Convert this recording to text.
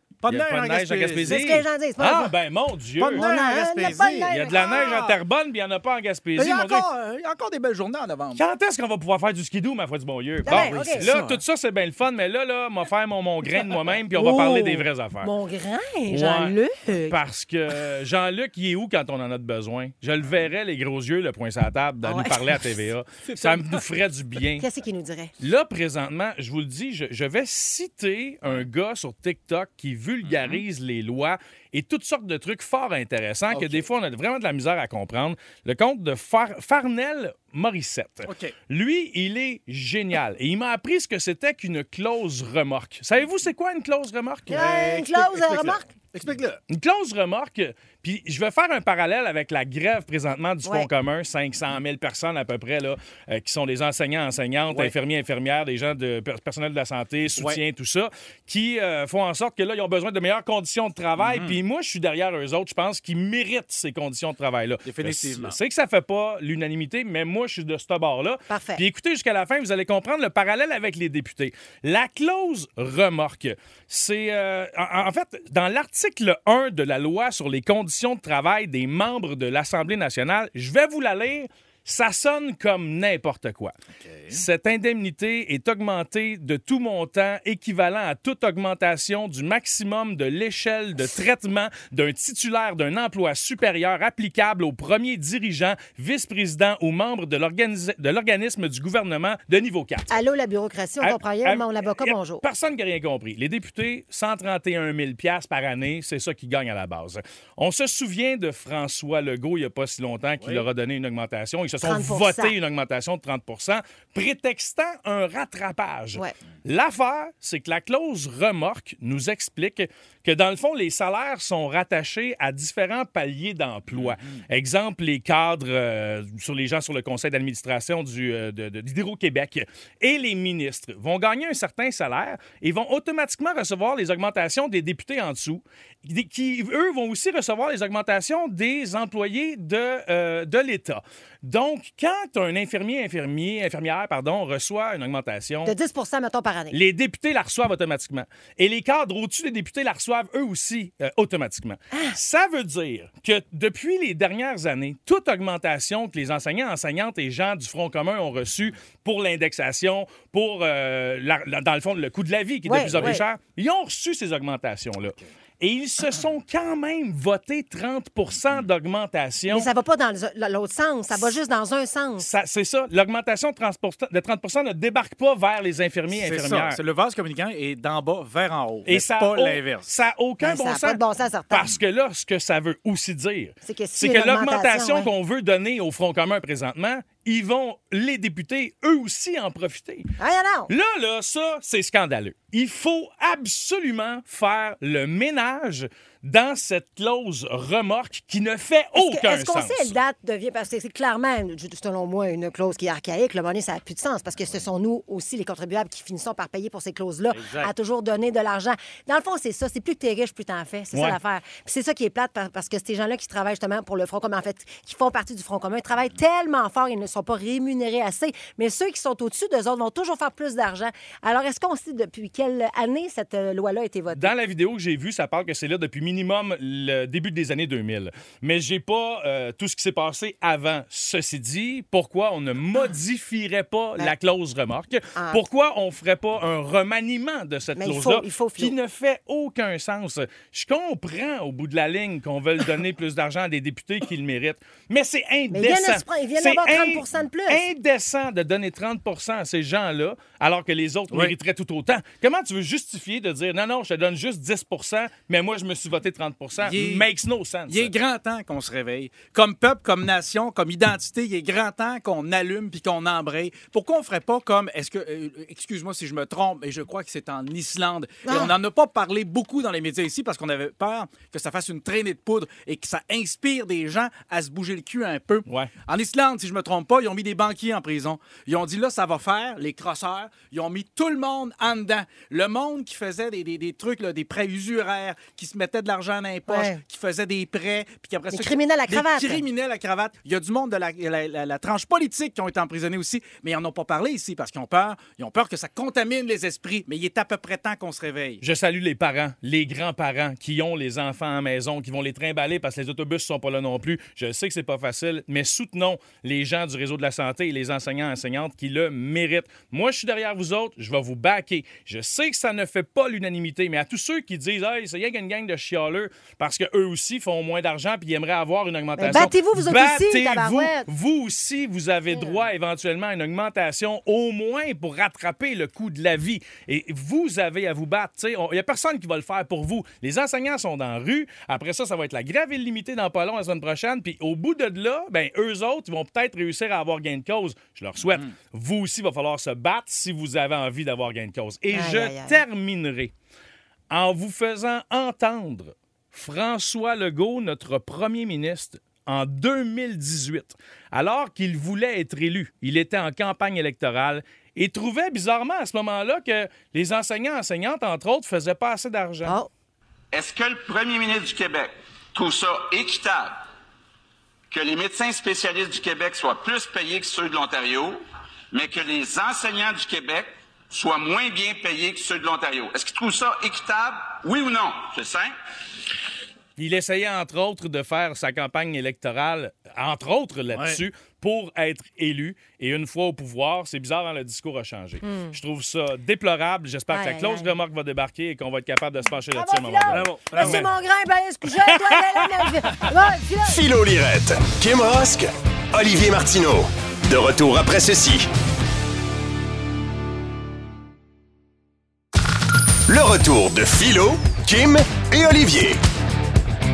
Pas Il y a pas de neige à Gaspésie. C'est ce que les gens disent, pas Ah, moi. ben mon Dieu! Pas de neige a- à il y a Gaspésie. pas de neige. Il y a de la neige Ah! en Terrebonne, puis il n'y en a pas en Gaspésie. Il y, a mon Dieu. encore, euh, il y a encore des belles journées en novembre. Quand est-ce qu'on va pouvoir faire du skidoo, ma foi du bon Dieu? Demain, Bon, Ah ben, ok. là, C'est ça, tout hein. ça, c'est bien le fun, mais là, là, m'a faire mon, mon grain de moi-même, puis on va parler des vraies affaires. Oh! Mon grain, Ouais. Jean-Luc. Parce que Jean-Luc, il est où quand on en a de besoin? Je le verrais, les gros yeux, le point sur la table, dans Ah ouais. nous parler à TVA. ça me nous ferait du bien. Qu'est-ce qu'il nous dirait? Là, présentement, je vous le dis, je, je vais citer un gars sur TikTok qui vulgarise les lois et toutes sortes de trucs fort intéressants que des fois, on a vraiment de la misère à comprendre. Le compte de Far- Farnell Morissette. OK. Lui, il est génial. Et il m'a appris ce que c'était qu'une clause remorque. Savez-vous c'est quoi une clause remorque? Euh, Une clause, Explique-le. remarque? Explique-le. Une clause remorque, puis je vais faire un parallèle avec la grève présentement du Ouais. Fonds commun, 500 000 personnes à peu près, là, euh, qui sont des enseignants, enseignantes, Ouais. infirmiers, infirmières, des gens de per- personnel de la santé, soutien, tout ça, qui euh, font en sorte que là, ils ont besoin de meilleures conditions de Mm. travail. Puis moi, je suis derrière eux autres, je pense qu'ils méritent ces conditions de travail-là. Définitivement. Je sais que ça fait pas l'unanimité, mais moi, je suis de ce bord-là. Parfait. Puis écoutez jusqu'à la fin, vous allez comprendre le parallèle avec les députés. La clause remorque, c'est euh, en, en fait dans l'article 1 de la loi sur les conditions de travail des membres de l'Assemblée nationale. Je vais vous la lire. Ça sonne comme n'importe quoi. Cette indemnité est augmentée de tout montant équivalent à toute augmentation du maximum de l'échelle de traitement d'un titulaire d'un emploi supérieur applicable au premier dirigeant, vice-président ou membre de l'organisa- de l'organisme du gouvernement de niveau 4. Allô, la bureaucratie, on À- comprend à- rien, mais on l'avocat, y a bonjour. Personne qui n'a rien compris. Les députés, 131 000 par année, c'est ça qu'ils gagnent à la base. On se souvient de François Legault, il n'y a pas si longtemps, qui leur a donné une augmentation. Ils se sont 30%. votés une augmentation de 30 prétextant un rattrapage. Ouais. L'affaire, c'est que la clause remorque nous explique que, dans le fond, les salaires sont rattachés à différents paliers d'emploi. Exemple, les cadres, euh, sur les gens sur le conseil d'administration du, euh, de- de- d'Hydro-Québec et les ministres vont gagner un certain salaire et vont automatiquement recevoir les augmentations des députés en dessous, des- qui, eux, vont aussi recevoir les augmentations des employés de, euh, de l'État. Donc, quand un infirmier, infirmier, infirmière, pardon, reçoit une augmentation... De 10 mettons, par année. Les députés la reçoivent automatiquement. Et les cadres au-dessus des députés la reçoivent eux aussi euh, automatiquement. Ah. Ça veut dire que depuis les dernières années, toute augmentation que les enseignants, enseignantes et gens du Front commun ont reçue pour l'indexation, pour, euh, la- la- dans le fond, le coût de la vie qui est Ouais, de plus en plus ouais. cher, ils ont reçu ces augmentations-là. Et ils se sont quand même votés 30 d'augmentation. Mm-hmm. Mais ça va pas dans le- l'autre sens, ça va juste dans un sens. Ça- c'est ça, l'augmentation de 30 de 30 ne débarque pas vers les infirmiers et C'est ça. infirmières. C'est le vase communicant est d'en bas vers en haut. Et mais ça pas a- l'inverse. Ça n'a aucun Ben, bon ça a sens. pas de bon sens, certain. Parce que là, ce que ça veut aussi dire, C'est que si c'est une que augmentation, l'augmentation ouais. qu'on veut donner au Front commun présentement, ils vont, les députés, eux aussi, en profiter. Ah, non, non. Là, là, ça, c'est scandaleux. Il faut absolument faire le ménage dans cette clause remorque qui ne fait Est-ce que- aucun est-ce qu'on sens. sait la date de vie? Parce que c'est clairement, selon moi, une clause qui est archaïque. Le monnaie, ça n'a plus de sens parce que ce sont nous aussi, les contribuables, qui finissons par payer pour ces clauses-là, à toujours donner de l'argent. Dans le fond, c'est ça. C'est plus que t'es riche, plus t'en fais. C'est Ouais. ça l'affaire. Puis c'est ça qui est plate par- parce que ces gens-là qui travaillent justement pour le Front commun, en fait, qui font partie du Front commun, ils travaillent tellement fort, ils ne sont pas rémunérés assez. Mais ceux qui sont au-dessus d'eux autres vont toujours faire plus d'argent. Alors, est-ce qu'on sait depuis quelle année cette euh, loi-là a été votée? Dans la vidéo que j'ai vue, ça parle que c'est là depuis minimum le début des années 2000. Mais j'ai pas euh, tout ce qui s'est passé avant. Ceci dit, pourquoi on ne modifierait pas Ben- la clause remorque? Ah. Pourquoi on ferait pas un remaniement de cette Mais il clause-là faut- il faut, Philo. qui ne fait aucun sens? Je comprends au bout de la ligne qu'on veuille donner plus d'argent à des députés qui le méritent, mais c'est ils viennent de se indécent. prendre- ils viennent C'est d'avoir in- 30 de plus. indécent de donner 30 à ces gens-là alors que les autres Oui. mériteraient tout autant. Comment tu veux justifier de dire non, non, je te donne juste 10 mais moi, je me suis voté 30 Il est- Makes no sense. Il est grand temps qu'on se réveille. Comme peuple, comme nation, comme identité, il est grand temps qu'on allume puis qu'on embraye. Pourquoi on ferait pas comme, est-ce que, euh, excuse-moi si je me trompe, mais je crois que c'est en Islande. Et Ah. on n'en a pas parlé beaucoup dans les médias ici parce qu'on avait peur que ça fasse une traînée de poudre et que ça inspire des gens à se bouger le cul un peu. Ouais. En Islande, si je me trompe pas, ils ont mis des banquiers en prison. Ils ont dit là, ça va faire, les crosseurs. Ils ont mis tout le monde en dedans. Le monde qui faisait des, des- des trucs, là, des prêts usuraires, qui se mettait de l'argent dans les poches, Ouais. qui faisait des prêts, puis qu'après Des ça. criminels à des cravate. criminels à cravate. Il y a du monde de la, la- la- la tranche politique qui ont été emprisonnés aussi, mais ils n'en ont pas parlé ici parce qu'ils ont peur. Ils ont peur que ça contamine les esprits, mais il est à peu près temps qu'on se réveille. Je salue les parents, les grands-parents qui ont les enfants à la maison, qui vont les trimballer parce que les autobus sont pas là non plus. Je sais que c'est pas facile, mais soutenons les gens du réseau de la santé et les enseignants et enseignantes qui le méritent. Moi, je suis derrière vous autres, je vais vous baquer. Je sais que ça ne fait pas l'unanimité, mais à tous ceux qui disent hey, c'est rien qu'une gang de chialeux parce que eux aussi font moins d'argent puis ils aimeraient avoir une augmentation. Mais Ben, battez-vous, vous autres aussi, Battez-vous. tabarouette. Vous aussi, vous avez Hmm. droit éventuellement à une augmentation, au moins pour rattraper le coût de la vie. Et vous avez à vous battre. tu sais. On- Il n'y a personne qui va le faire pour vous. Les enseignants sont dans la rue. Après ça, ça va être la grève illimitée dans pas long la semaine prochaine. Puis au bout de là, ben, eux autres, ils vont peut-être réussir à avoir gain de cause. Je leur souhaite. Hmm. Vous aussi, il va falloir se battre si vous avez envie d'avoir gain de cause. Et Aïe, je aïe, aïe. terminerai en vous faisant entendre François Legault, notre premier ministre, en 2018, alors qu'il voulait être élu. Il était en campagne électorale et trouvait bizarrement à ce moment-là que les enseignants enseignantes, entre autres, faisaient pas assez d'argent. Oh. Est-ce que le premier ministre du Québec trouve ça équitable que les médecins spécialistes du Québec soient plus payés que ceux de l'Ontario, mais que les enseignants du Québec soient moins bien payés que ceux de l'Ontario? Est-ce qu'il trouve ça équitable, oui ou non? C'est simple. Il essayait, entre autres, de faire sa campagne électorale, entre autres là-dessus, pour être élu. Et une fois au pouvoir, c'est bizarre, hein, le discours a changé. Je trouve ça déplorable. J'espère que Hmm. Aïe, la clause aïe, de aïe. remorque va débarquer et qu'on va être capable de se pencher Bravo, là-dessus à un moment donné. Ah bah, Philo. Monsieur Mongrain, Balais Cougin, toi, la- la- la- la- Ah, Ouais, Philo. Philo Lirette, Kim Rosk, Olivier Martineau. De retour après ceci. Le retour de Philo, Kim et Olivier.